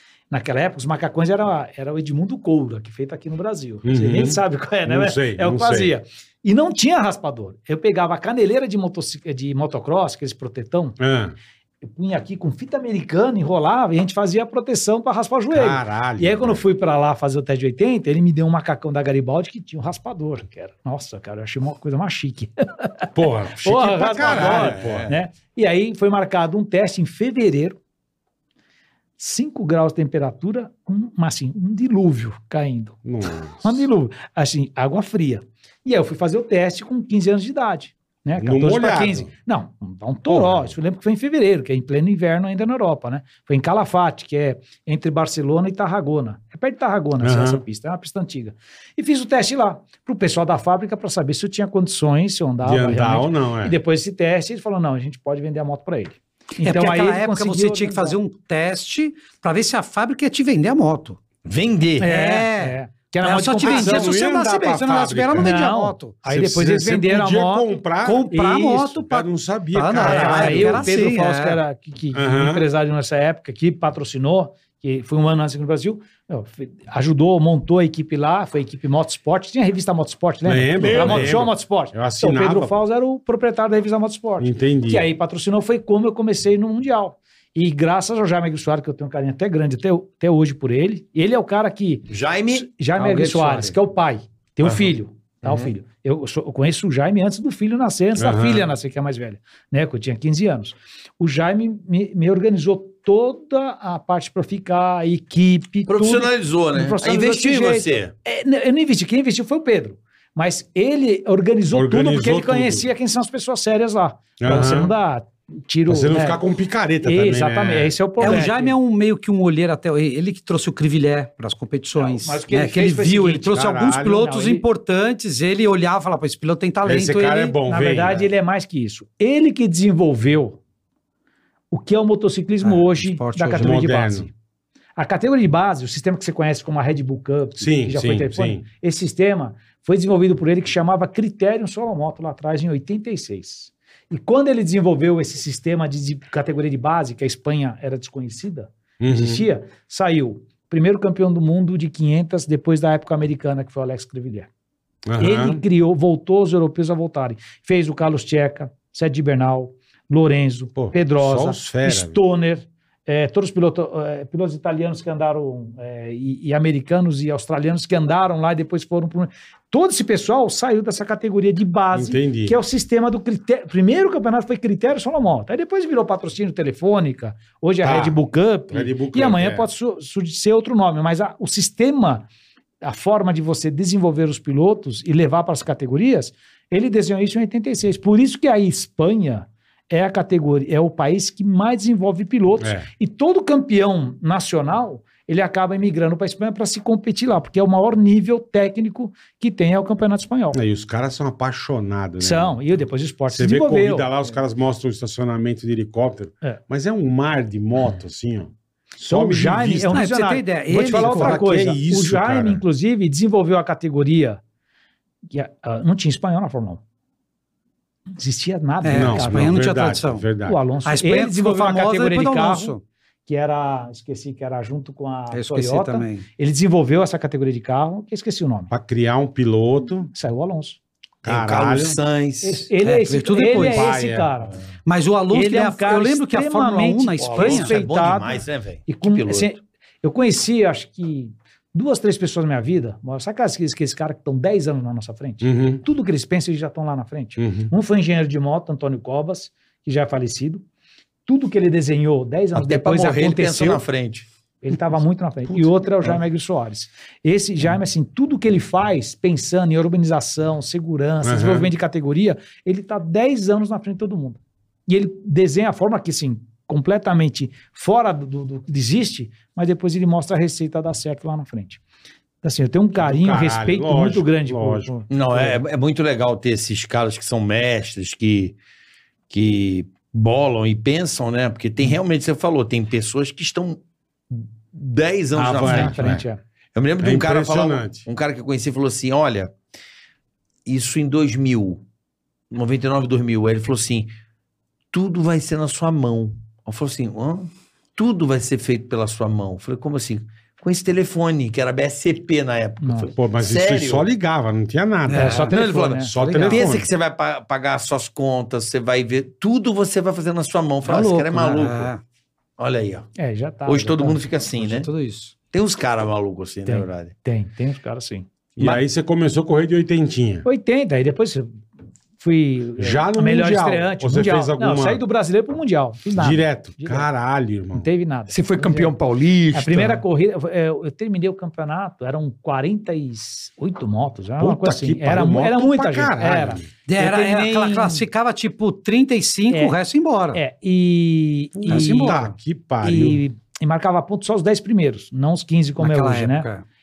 Naquela época, os macacões era, era o Edmundo Coura, que é feito aqui no Brasil. Você Uhum. nem sabe qual é, né? Não É- sei, é o não que fazia. E não tinha raspador. Eu pegava a caneleira de, motocic... de motocross, aqueles protetão, Ah, eu punha aqui com fita americana, enrolava e a gente fazia a proteção para raspar o joelho. Caralho. E aí, quando eu fui pra lá fazer o teste de 80, ele me deu um macacão da Garibaldi que tinha um raspador. Que era, nossa, cara, eu achei uma coisa mais chique. Porra, chique Porra, pra raspa caralho, agora, porra. Né? E aí foi marcado um teste em fevereiro, 5 graus de temperatura, um, mas assim, um dilúvio caindo. Um Nossa. dilúvio. Assim, água fria. E aí eu fui fazer o teste com 15 anos de idade. Né? No 14 para molhado. 15. Não, dá um toró. Porra. Isso eu lembro que foi em fevereiro, que é em pleno inverno ainda na Europa, né? Foi em Calafate, que é entre Barcelona e Tarragona. É perto de Tarragona essa- Aham. essa pista, é uma pista antiga. E fiz o teste lá, pro pessoal da fábrica, para saber se eu tinha condições, se eu andava. De andar realmente. ou não, é. E depois desse teste, ele falou: não, a gente pode vender a moto para ele. é porque naquela Então, ele época você conseguiu tinha que organizar. fazer um teste pra ver se a fábrica ia te vender a moto. Vender. É. Que era ela moto só de te competição. vendia se você Não ia andasse andar bem. pra Se você não andasse bem, ela não fábrica. vendia a Não. moto. Aí depois eles venderam a podia moto. comprar, comprar a Isso, moto cara, pra- não sabia, pra andar. cara. Naquela Ah, é, Aí época o era Pedro assim, Fausto, é. que era que, que- que Aham. empresário nessa época, que patrocinou, que foi um ano antes aqui no Brasil, meu, fe- ajudou, montou a equipe lá, foi a equipe Motorsport. Tinha a revista Motorsport, lembra? Lembro, Era eu Moto Show, lembro. Motorsport. Eu assinava, o Pedro pô. Fausto era o proprietário da revista Motorsport. Entendi. Que aí patrocinou, foi como eu comecei no Mundial. E graças ao Jaime Aguirre Soares, que eu tenho um carinho até grande até, até hoje por ele, ele é o cara que Jaime. Jaime Alguém Aguirre Soares, Soares. que é o pai. Tem um Aham. Uhum. filho. Tá, o filho. Eu, sou- eu conheço o Jaime antes do filho nascer, antes Aham. da filha nascer, que é a mais velha, né? Que eu tinha 15 anos. O Jaime me, me organizou toda a parte para ficar, a equipe. tudo. Profissionalizou, né? Aí Profissionalizou investiu em desse você. É, n- eu não investi, quem investiu foi o Pedro. Mas ele Organizou organizou, tudo porque ele tudo. conhecia quem são as pessoas sérias lá. Pra Aham. você não dar tiro. Pra você não né? ficar com picareta também, né? Exatamente, esse é o É, problema. o Jaime é um meio que um olheiro até. Ele que trouxe o Crivilé para as competições. Não, mas o que ele né, que fez ele foi o viu, ele seguinte, trouxe caralho, alguns pilotos não, ele- importantes, ele olhava e falava: "Pô, esse piloto tem talento. Esse cara é ele... bom, Na vem, verdade, né? ele é mais que isso. Ele que desenvolveu o que é o motociclismo É, o hoje da esporte hoje categoria de moderno. base. A categoria de base, o sistema que você conhece como a Red Bull Cup, Sim, que já sim, foi telefone, sim. esse sistema foi desenvolvido por ele que chamava Criterium Solo Moto lá atrás, em 86. E quando ele desenvolveu esse sistema de, de categoria de base, que a Espanha era desconhecida, Uhum. existia, saiu primeiro campeão do mundo de 500 depois da época americana, que foi o Alex Crevillier. Aham. Ele criou, voltou os europeus a voltarem. Fez o Carlos Tcheca, Sérgio Bernal, Lorenzo, Pô, só Pedrosa, os fera, Stoner, eh, todos os piloto- eh, pilotos italianos que andaram, eh, e, e americanos e australianos que andaram lá e depois foram para Todo esse pessoal saiu dessa categoria de base, Entendi. que é o sistema do critério. Primeiro o campeonato foi critério Solomon. Aí depois virou patrocínio Telefônica, hoje é Tá. Red Bull Cup. Red Bull e Cup, amanhã é. pode su- su- ser outro nome, mas a- o sistema, a forma de você desenvolver os pilotos e levar para as categorias, ele desenhou isso em 86. Por isso que a Espanha é a categoria, é o país que mais desenvolve pilotos. É. E todo campeão nacional, ele acaba emigrando para a Espanha para se competir lá, porque é o maior nível técnico que tem é o Campeonato Espanhol. E os caras são apaixonados, né? São, e depois o esporte Você se vê desenvolveu. corrida lá, os caras mostram o estacionamento de helicóptero. É. Mas é um mar de moto, assim, ó. Então, Some o de Jaime vista. é um Não, pra você visionário. ter ideia, Vou ele te falar fala outra que coisa. é isso, o Jaime, cara. inclusive, desenvolveu a categoria que ah, não tinha espanhol na Fórmula 1. Não existia nada. É, né, Não, a cara? Espanha não tinha verdade, tradição. Verdade. O Alonso, A ele Espanha ficou desenvolveu uma famosa categoria depois de do carro, Alonso. que era, esqueci, que era junto com a É Eu esqueci Toyota. também. Ele desenvolveu essa categoria de carro, que eu esqueci o nome. Pra criar um piloto, Saiu o Alonso. Tem um o caralho. Carlos Sainz. Ele é, É, esse, tudo ele depois. é esse Vai, é. cara. Mas o Alonso, Ele é tem um a- cara eu lembro que a Fórmula 1 na extremamente Espanha. Alonso é bom respeitado. demais, né, velho? E com, Que piloto. assim, eu conheci, acho que duas, três pessoas na minha vida. Sabe aquelas- aqueles, aqueles caras que estão 10 anos na nossa frente? Hum. Uhum, Tudo que eles pensam, eles já estão lá na frente. uhum. Um foi engenheiro de moto, Antônio Cobas, que já é falecido. Tudo que ele desenhou 10 anos Até pra depois morrer, ele pensou aconteceu. na frente. Ele estava muito na frente. e outro é o Jaime Aguirre Soares. Esse Jaime, assim, tudo que ele faz, pensando em urbanização, segurança, Aham. desenvolvimento de categoria, ele está 10 anos na frente de todo mundo. E ele desenha a forma que, assim, completamente fora do, do, do que existe, mas depois ele mostra a receita dar certo lá na frente. Então, assim, eu tenho um carinho, caralho, respeito lógico, muito grande. por- lógico. é por- Não, é, é muito legal ter esses caras que são mestres, que que bolam e pensam, né? Porque Uhum. tem realmente, você falou, tem pessoas que estão 10 anos Ah, na vai. frente. né? Na frente, é. Eu me lembro É de um cara falar, impressionante. um cara que eu conheci falou assim, olha, isso em 2000, 99, 2000, aí ele falou assim, tudo vai ser na sua mão. Eu falei assim, Hã? tudo vai ser feito pela sua mão. Eu falei, como assim? Com esse telefone, que era BSCP na época. Eu Nossa. falei, Pô, mas isso Sério? aí só ligava, não tinha nada. É, Não, só ele falou, telefone, né? só Legal. telefone. Pensa que você vai pa- pagar suas contas, você vai ver, tudo você vai fazer na sua mão. Eu Tá falei, ah, esse cara é louco, maluco. né? É. Olha aí, ó. É, já tá. Hoje já todo tá. mundo fica assim, Hoje é né? Tudo isso. Tem uns caras malucos assim, Tem. na verdade. Tem, tem os caras assim. E aí você começou a correr de oitentinha. 80, aí depois eu fui eh, Já no a melhor Mundial, estreante. você mundial. fez alguma- Não, saí do brasileiro pro mundial. Fiz nada. Direto. Direto. Caralho, irmão. Não teve nada. Você foi Quer dizer, campeão paulista. É A primeira corrida, eh, eu, terminei o campeonato, eram 48 motos, era uma Puta coisa assim. que pariu, era, moto era muita pra gente. caralho. Era. Era, era, terminei cla- em- classificava tipo 35, É. o resto ia embora. É, e, e, Mas Puta embora. que pariu. e, e marcava ponto só os 10 primeiros, não os 15 como é hoje, né?